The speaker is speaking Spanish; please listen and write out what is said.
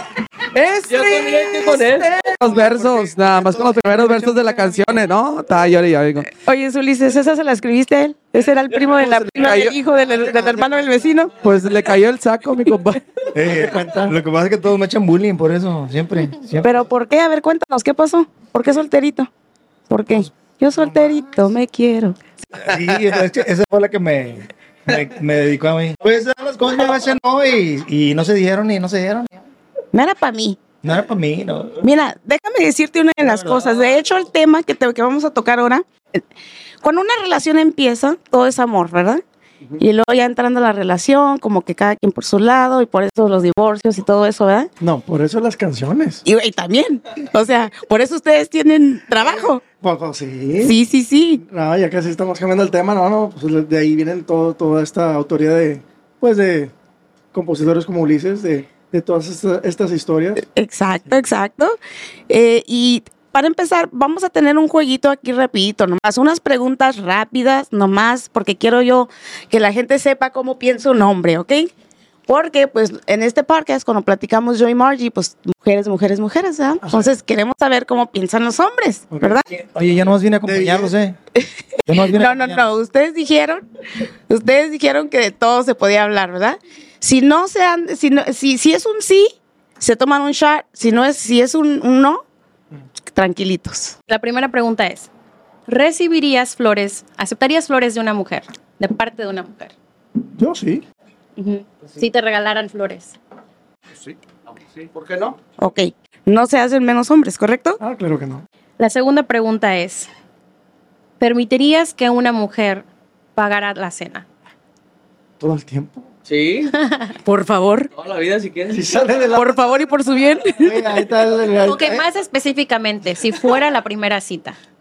Es Yo con él, yo con él. triste. Los versos, nada más con los primeros versos de las canciones, ¿no? Estaba llore y llore. digo, Oye, Ulises, ¿esa se la escribiste a él? ¿Ese era el primo de la prima del hijo del, del hermano del vecino? Pues le cayó el saco, mi compadre. Eh, lo que pasa es que todos me echan bullying por eso, siempre. siempre. ¿Pero por qué? A ver, cuéntanos, ¿qué pasó? ¿Por qué solterito? ¿Por qué? Yo solterito me quiero. Sí, es que esa fue la que me, me, me dedicó a mí. Pues ah, las cosas a veces no, y, y no se dijeron y no se dieron. No era para mí. No era para mí, no. Mira, déjame decirte una de las cosas. De hecho, el tema que, te- que vamos a tocar ahora, eh, cuando una relación empieza, todo es amor, ¿verdad? Y luego ya entrando a la relación, como que cada quien por su lado, y por eso los divorcios y todo eso, ¿verdad? No, por eso las canciones. Y, y también, o sea, por eso ustedes tienen trabajo. Pues, pues, sí. Sí, sí, sí. No, ya casi estamos cambiando el tema, no, no, pues de ahí vienen todo, toda esta autoría de, pues de compositores como Ulises, de, de todas esta- estas historias. Exacto, exacto. Eh, y para empezar, vamos a tener un jueguito aquí rapidito, nomás unas preguntas rápidas, nomás, porque quiero yo que la gente sepa cómo piensa un hombre, ¿ok? Porque, pues, en este podcast, cuando platicamos yo y Margie, pues, mujeres, mujeres, mujeres, ¿verdad? Entonces, queremos saber cómo piensan los hombres, ¿verdad? Oye, ya nomás vine a acompañarlos, ¿eh? Yo nomás vine a No, no, no. Ustedes dijeron, ustedes dijeron que de todo se podía hablar, ¿verdad? Si no se han, si, no- si, si es un sí, se toman un shot. Si no es, si es un, un no, tranquilitos. La primera pregunta es, ¿recibirías flores, aceptarías flores de una mujer, de parte de una mujer? Yo sí. Ujú. Si te regalaran flores. ¿Por qué no? Ok. No se hacen menos hombres, ¿correcto? Ah, claro que no. La segunda pregunta es, ¿permitirías que una mujer pagara la cena? Todo el tiempo. Sí, Por favor. toda la vida si quieres. Si sale de la. Por favor y por su bien. Oye, ahí está el- el- Ok, ahí- más específicamente, si fuera la primera cita.